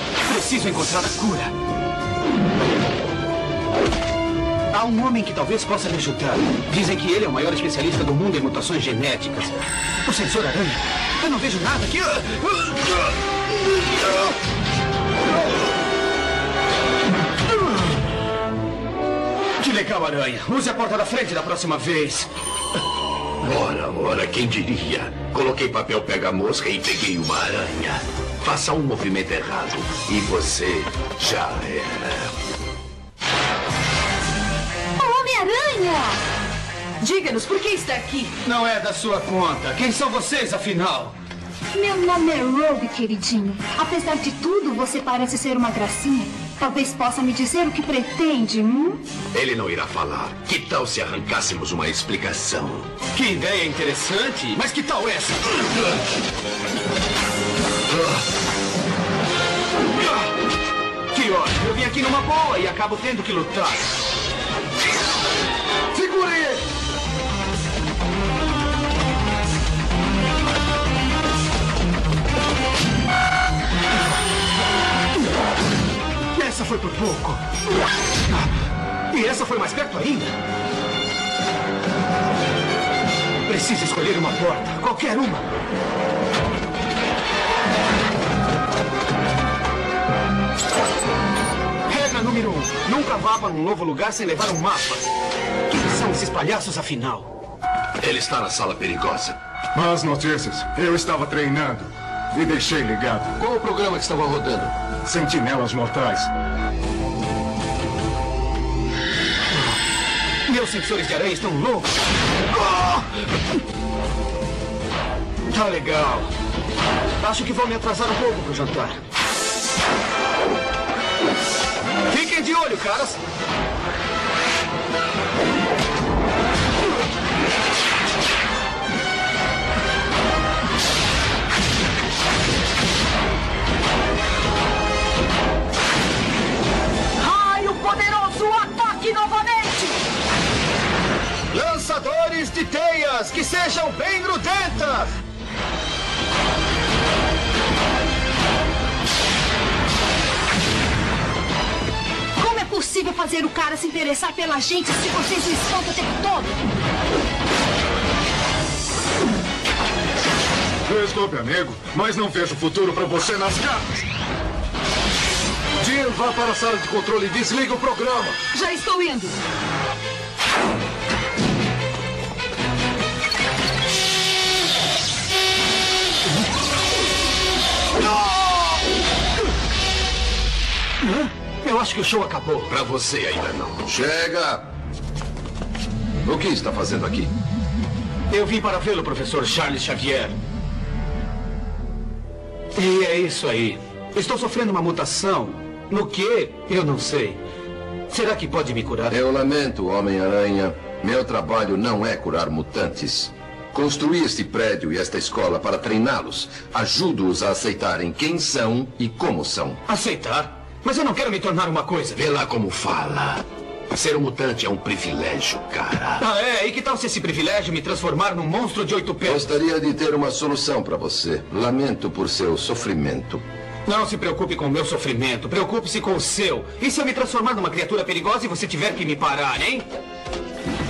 Preciso encontrar a cura. Há um homem que talvez possa me ajudar. Dizem que ele é o maior especialista do mundo em mutações genéticas. O sensor aranha. Eu não vejo nada aqui. Que legal, aranha. Use a porta da frente da próxima vez. Ora, ora, quem diria? Coloquei papel pega-mosca e peguei uma aranha. Faça um movimento errado e você já era. Homem-Aranha! Diga-nos por que está aqui. Não é da sua conta. Quem são vocês, afinal? Meu nome é Rogue, queridinho. Apesar de tudo, você parece ser uma gracinha. Talvez possa me dizer o que pretende, hum? Ele não irá falar. Que tal se arrancássemos uma explicação? Que ideia interessante. Mas que tal essa? Que ótimo. Eu vim aqui numa boa e acabo tendo que lutar. Segure ele! Foi por pouco. E essa foi mais perto ainda. Preciso escolher uma porta. Qualquer uma. Regra número um. Nunca vá para um novo lugar sem levar um mapa. Quem são esses palhaços, afinal? Ele está na sala perigosa. Más notícias. Eu estava treinando e deixei ligado. Qual o programa que estava rodando? Sentinelas mortais. Meus sensores de aranha estão loucos. Tá legal. Acho que vou me atrasar um pouco pro jantar. Fiquem de olho, caras. De teias que sejam bem grudentas. Como é possível fazer o cara se interessar pela gente se vocês o espantam o tempo todo? Desculpe, amigo, mas não vejo futuro para você nas cartas. Jim, vá para a sala de controle e desliga o programa. Já estou indo. Eu acho que o show acabou. Para você ainda não. Chega! O que está fazendo aqui? Eu vim para vê-lo, professor Charles Xavier. E é isso aí. Estou sofrendo uma mutação. No que? Eu não sei. Será que pode me curar? Eu lamento, Homem-Aranha. Meu trabalho não é curar mutantes. Construí este prédio e esta escola para treiná-los. Ajudo-os a aceitarem quem são e como são. Aceitar? Mas eu não quero me tornar uma coisa. Vê lá como fala. Ser um mutante é um privilégio, cara. Ah, é? E que tal se esse privilégio me transformar num monstro de oito pés? Gostaria de ter uma solução para você. Lamento por seu sofrimento. Não se preocupe com o meu sofrimento. Preocupe-se com o seu. E se eu me transformar numa criatura perigosa e você tiver que me parar, hein?